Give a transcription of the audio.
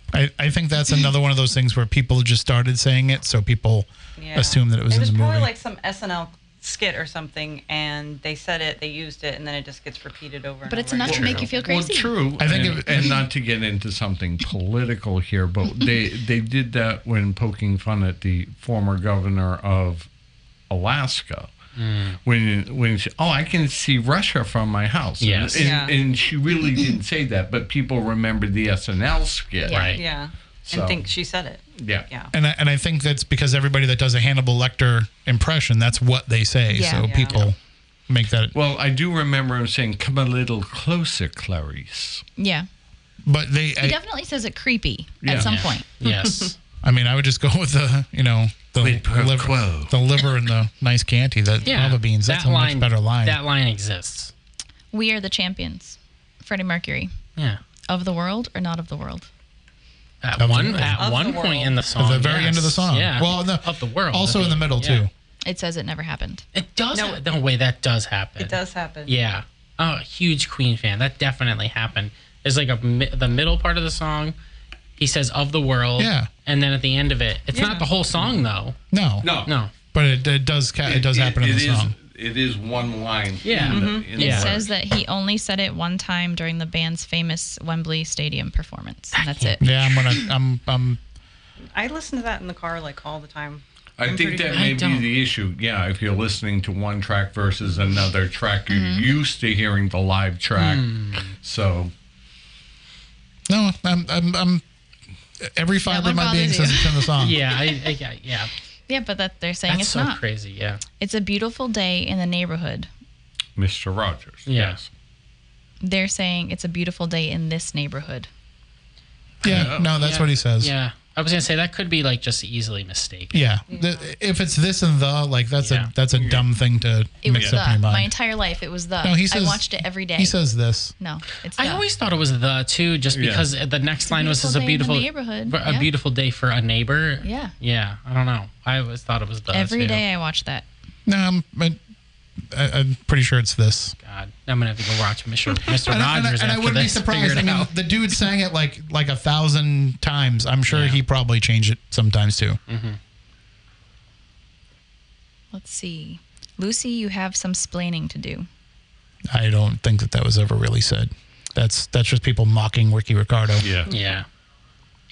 I, I think that's another one of those things where people just started saying it, so people Yeah. assume that it was it in was the probably like some SNL skit or something, and they said it, they used it, and then it just gets repeated over. and over. But it's over enough to make you feel crazy. Well, true. I think and, if- and not to get into something political here, but they they did that when poking fun at the former governor of Alaska. Mm. When when she, oh I can see Russia from my house. Yes. and, Yeah. and she really didn't say that, but people remembered the SNL skit. Yeah. Right. Yeah, So- and think she said it. Yeah. Yeah. And I, and I think that's because everybody that does a Hannibal Lecter impression, that's what they say. Yeah. So Yeah. people make that. Well, I do remember him saying, "Come a little closer, Clarice." Yeah. But they, He I, definitely says it creepy Yeah. at some Yeah. point. Yes. I mean, I would just go with the, you know, the Quid pro liver, quo. the liver and the nice Chianti, the Yeah. lava beans. That's that a line, much better line. That line exists. We are the champions. Freddie Mercury. Yeah. Of the world or not of the world? At Of one world. at one point world. in the song. At the very yes. end of the song. Yeah. Well, no, of the world. Also at in the middle, yeah. too. It says it never happened. It does. No. No, no way. That does happen. It does happen. Yeah. Oh, huge Queen fan. That definitely happened. It's like a the middle part of the song. He says "of the world." Yeah. And then at the end of it, it's Yeah. not the whole song though. No. No, No. But it, it does ca- it does happen in it the is- song. It is one line. Yeah. in the- in It the Yeah. says that he only said it one time during the band's famous Wembley Stadium performance. And that's it. Yeah, I'm gonna I'm I'm I listen to that in the car like all the time. I I'm think that sure. may be the issue. Yeah, if you're listening to one track versus another track, you're Mm-hmm. used to hearing the live track. Hmm. So no I'm I'm, I'm every fiber one of my being bothers says you. it's in the song. Yeah. I, I yeah, yeah. Yeah, but that they're saying That's it's so not. crazy. Yeah. It's a beautiful day in the neighborhood. Mr. Rogers. Yeah. Yes. They're saying it's a beautiful day in this neighborhood. Yeah, no, that's Yeah. what he says. Yeah. I was gonna say that could be like just easily mistaken. Yeah. The- if it's this and the, like that's Yeah. a that's a dumb thing to It was mix the. up in your My entire life, it was the. No, he says- I watched it every day. He says this. no, it's I the. always thought it was the too, just Yeah. because the next line was beautiful "is a day in the beautiful neighborhood." a Yeah. beautiful day for a neighbor." Yeah. Yeah. I don't know. I always thought it was the Every too. day I watched that. No, I'm, I, I'm pretty sure it's this. God, I'm gonna have to go watch Mr. Mr. And, I- and I- Rogers and I wouldn't be surprised. I mean, out. the dude sang it like like a thousand times. I'm sure Yeah. he probably changed it sometimes too. Mm-hmm. Let's see. Lucy, you have some splaining to do. I don't think that that was ever really said. That's that's just people mocking Ricky Ricardo. Yeah. Yeah.